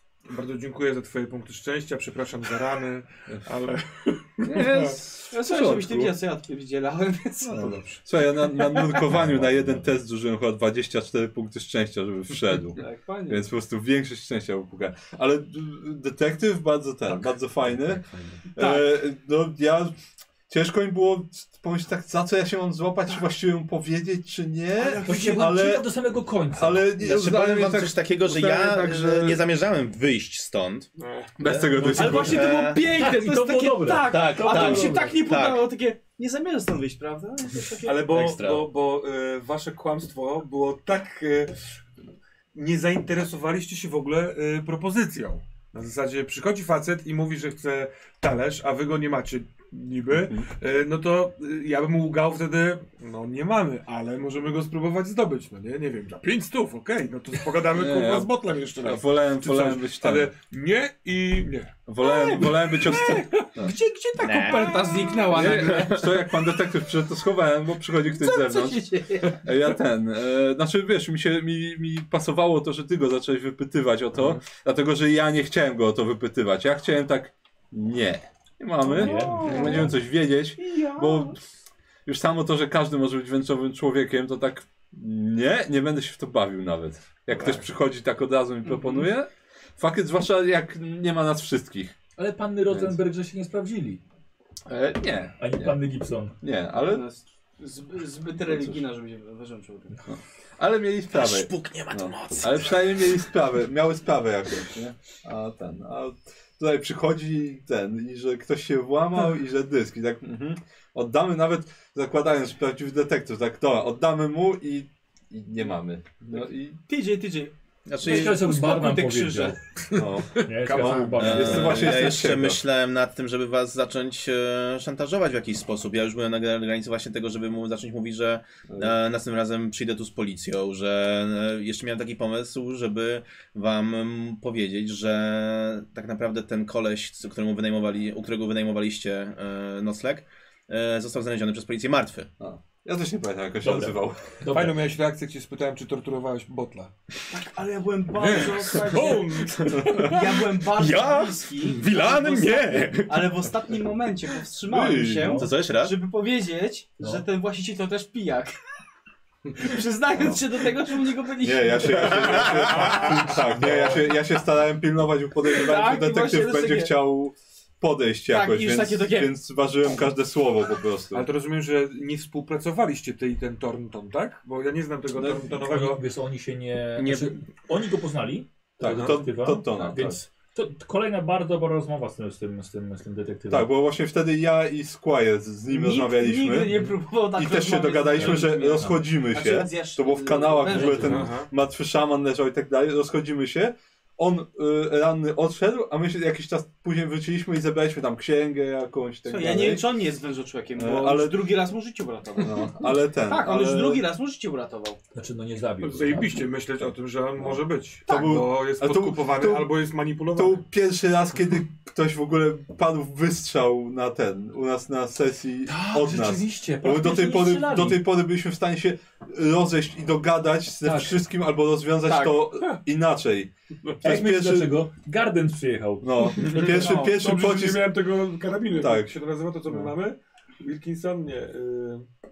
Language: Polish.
Bardzo dziękuję za twoje punkty szczęścia, przepraszam za rany, ale... Nie, jest Ja w sobie żebyś nie porządku. wiedział, co ja odpierdzielałem, więc... No to dobrze. Słuchaj, ja na, na nurkowaniu na jeden test zużyłem chyba 24 punkty szczęścia, żeby wszedł. Tak, fajnie. Więc po prostu większość szczęścia upukałem. Ale y, detektyw bardzo ten, bardzo fajny. Tak. E, no ja... Ciężko mi było pomyśleć tak, za co ja się mam złapać, czy właściwie ją powiedzieć, czy nie. To się Ale- ale... do samego końca. Ale nie Ja uznałem powiem wam tak, coś takiego, że uznałem ja tak, e, że- nie zamierzałem wyjść stąd. Bez tego dość Ale właśnie to było piękne, Tak, i to to, jest było takie, dobre. tak, Tak, a to tak. mi się tak nie Tak. podobało, takie, nie zamierzasz stąd wyjść, prawda? To jest takie- Ale bo, Ekstra. bo, bo e, wasze kłamstwo było tak... E, nie zainteresowaliście się w ogóle e, propozycją. Na zasadzie przychodzi facet i mówi, że chce talerz, a wy go nie macie niby, Mhm. e, no to e, ja bym łgał wtedy, no nie mamy, ale możemy go spróbować zdobyć, no nie, nie wiem, za pięć stów, okej, no to pogadamy Nie, kurwa ja- z botlem jeszcze Ja raz. No, wolałem, Czy wolałem coś, być tam. Ale nie i nie. Wolałem, wolałem być od... Gdzie, gdzie ta Nie. koperta zniknęła? Nie, to jak pan detektyw przyszedł, to schowałem, bo przychodzi ktoś z Co zewnątrz. się dzieje? Ja ten, e, znaczy wiesz, mi się, mi, mi pasowało to, że ty go zacząłeś wypytywać o to, dlatego, że ja nie chciałem go o to wypytywać. Ja chciałem tak, nie, nie mamy, Nie. jak będziemy coś wiedzieć, bo już samo to, że każdy może być węczowym człowiekiem, to tak, nie, nie będę się w to bawił nawet. Jak ktoś przychodzi tak od razu mi Mhm. proponuje, fakt jest, zwłaszcza jak nie ma nas wszystkich. Ale panny Rosenberg, że się nie sprawdzili. E, nie, Ani Nie. panny Gibson. nie, ale, Zbyt, zbyt religijna, żeby się wyważał człowiek. ale mieli sprawę. Szpuk nie ma tu No. mocy. Ale przynajmniej mieli sprawę, miały sprawę jakąś, nie? A ten, a tutaj przychodzi ten i że ktoś się włamał i że dysk i tak mhm. oddamy nawet, zakładając że prawdziwy detektyw, tak to, oddamy mu i, i nie mamy. No i TJ, TJ, Znaczy, Myślę, że uspokój bar nam te powiedział. krzyże. no. Nie, Skalson bar e, Jest to powiedział. właśnie- ja jestem jeszcze ciekaw. myślałem nad tym, żeby was zacząć e, szantażować w jakiś sposób. Ja już byłem na gra- granicy właśnie tego, żeby mu zacząć mówić, że e, następnym razem przyjdę tu z policją, że e, jeszcze miałem taki pomysł, żeby wam mm, powiedzieć, że tak naprawdę ten koleś, z- któremu wynajmowali, u którego wynajmowaliście e, nocleg, e, został znaleziony przez policję martwy. Ja też nie pamiętam jak on się Dobra. nazywał. Dobra. Fajną miałeś reakcję, jak się spytałem, czy torturowałeś botla. tak, ale ja byłem bardzo, słuchajcie, ja byłem bardzo Ja? bliski. Wilan? ale w Nie! no. ostatnim- Ale w ostatnim momencie powstrzymałem Ej, się, Co, co jeszcze raz? żeby powiedzieć, No. że ten właściciel to też pijak. Przyznając się do tego, że u niego Nie, byliśmy. ja się, ja się, ja się tak, nie, ja się, ja się starałem pilnować, bo podejrzewałem, Tak, że i właśnie detektyw będzie dosygnie. chciał podejść Tak, jakoś, i już więc, takie takie- więc ważyłem każde słowo po prostu. Ale to rozumiem, że nie współpracowaliście ty i ten Thornton, tak? Bo ja nie znam tego No, Thorntonowego. Oni, wiesz, oni się nie... Nie- Znaczy, oni go poznali. Tak, tego to, detektywa, to, to No, na, tak. Więc to, to kolejna bardzo dobra rozmowa z tym, z tym, z tym, z tym detektywem. tak, bo właśnie wtedy ja i Squire z nim rozmawialiśmy Nigdy nie próbował tak i też się rozmawiać. dogadaliśmy, że Rozumiem. rozchodzimy Znaczy, się. raz jeszcze- To było w kanałach w ogóle ten Aha. martwy szaman leżał i tak dalej, rozchodzimy się. On y, ranny odszedł, a my się jakiś czas później wróciliśmy i zebraliśmy tam księgę jakąś i tak Co, dalej. ja nie wiem, czy on nie jest wężoczłekiem, E, bo ale- ale... już drugi raz mu życie uratował. No, ale ten. Tak, on ale... już drugi raz mu życie uratował. Znaczy, no nie zabił. go, Zajebiście myśleć o tym, że on może być. To Tak, był- bo jest No. ale to był- podkupowany to- albo jest To manipulowany. był pierwszy raz, kiedy ktoś w ogóle padł w wystrzał na ten, u nas na sesji Tak, od nas. rzeczywiście. Bo my do tej, praktycznie pory, strzelali. do tej pory byliśmy w stanie się rozejść i dogadać ze Tak. wszystkim albo rozwiązać Tak. to inaczej. To jest Jak myślisz, pierwszy, tak? dlaczego? Garden przyjechał. no, pierwszy, No, pierwszy dobrze, że pocisk. Nie miałem tego karabinu. Tak. Tak. się to nazywa, to co my No. mamy? Wilkinson, nie. y,